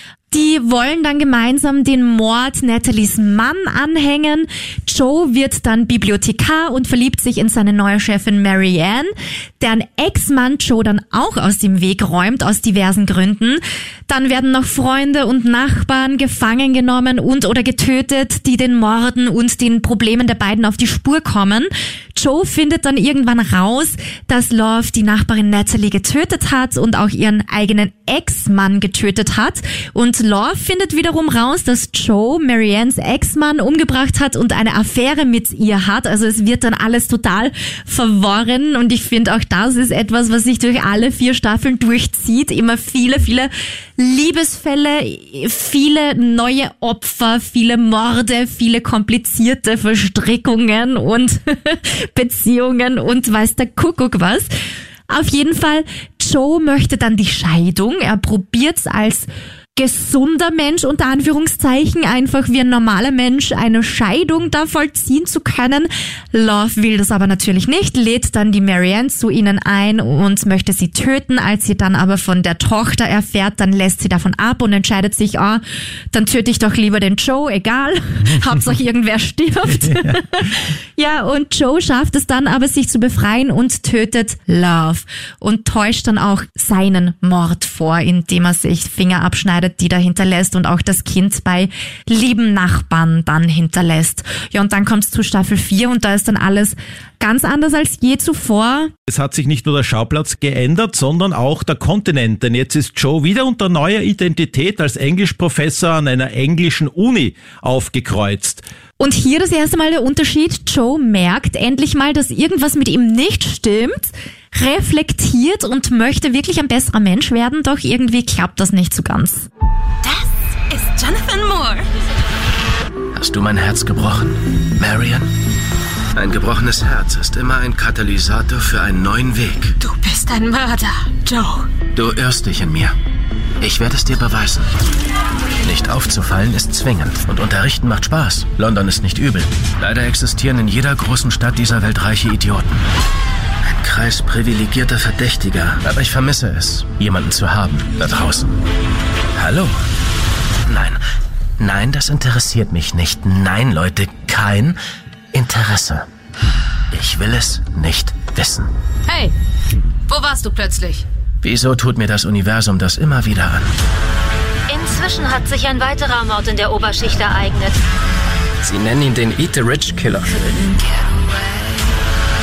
Die wollen dann gemeinsam den Mord Nathalies Mann anhängen. Joe wird dann Bibliothekar und verliebt sich in seine neue Chefin Marianne, deren Ex-Mann Joe dann auch aus dem Weg räumt, aus diversen Gründen. Dann werden noch Freunde und Nachbarn gefangen genommen und oder getötet, die den Morden und den Problemen der beiden auf die Spur kommen. Joe findet dann irgendwann raus, dass Love die Nachbarin Natalie getötet hat und auch ihren eigenen Ex-Mann getötet hat. Und Love findet wiederum raus, dass Joe Mariannes Ex-Mann umgebracht hat und eine Affäre mit ihr hat. Also es wird dann alles total verworren und ich finde auch das ist etwas, was sich durch alle vier Staffeln durchzieht. Immer viele, viele Liebesfälle, viele neue Opfer, viele Morde, viele komplizierte Verstrickungen und Beziehungen und weiß der Kuckuck was. Auf jeden Fall, Joe möchte dann die Scheidung. Er probiert's als gesunder Mensch unter Anführungszeichen einfach wie ein normaler Mensch eine Scheidung da vollziehen zu können. Love will das aber natürlich nicht, lädt dann die Marianne zu ihnen ein und möchte sie töten. Als sie dann aber von der Tochter erfährt, dann lässt sie davon ab und entscheidet sich, oh, dann töte ich doch lieber den Joe, egal. Hauptsache irgendwer stirbt. ja, und Joe schafft es dann aber, sich zu befreien und tötet Love und täuscht dann auch seinen Mord vor, indem er sich Finger abschneidet, die da hinterlässt und auch das Kind bei lieben Nachbarn dann hinterlässt. Ja, und dann kommt's zu Staffel 4 und da ist dann alles ganz anders als je zuvor. Es hat sich nicht nur der Schauplatz geändert, sondern auch der Kontinent. Denn jetzt ist Joe wieder unter neuer Identität als Englischprofessor an einer englischen Uni aufgekreuzt. Und hier das erste Mal der Unterschied. Joe merkt endlich mal, dass irgendwas mit ihm nicht stimmt, reflektiert und möchte wirklich ein besserer Mensch werden, doch irgendwie klappt das nicht so ganz. Das ist Jonathan Moore. Hast du mein Herz gebrochen, Marion? Ein gebrochenes Herz ist immer ein Katalysator für einen neuen Weg. Du bist ein Mörder, Joe. Du irrst dich in mir. Ich werde es dir beweisen. Nicht aufzufallen ist zwingend und unterrichten macht Spaß. London ist nicht übel. Leider existieren in jeder großen Stadt dieser Welt reiche Idioten. Ein Kreis privilegierter Verdächtiger, aber ich vermisse es, jemanden zu haben da draußen. Hallo? Nein, nein, das interessiert mich nicht. Nein, Leute, kein Interesse. Ich will es nicht wissen. Hey, wo warst du plötzlich? Wieso tut mir das Universum das immer wieder an? Inzwischen hat sich ein weiterer Mord in der Oberschicht ereignet. Sie nennen ihn den Eat the Rich Killer.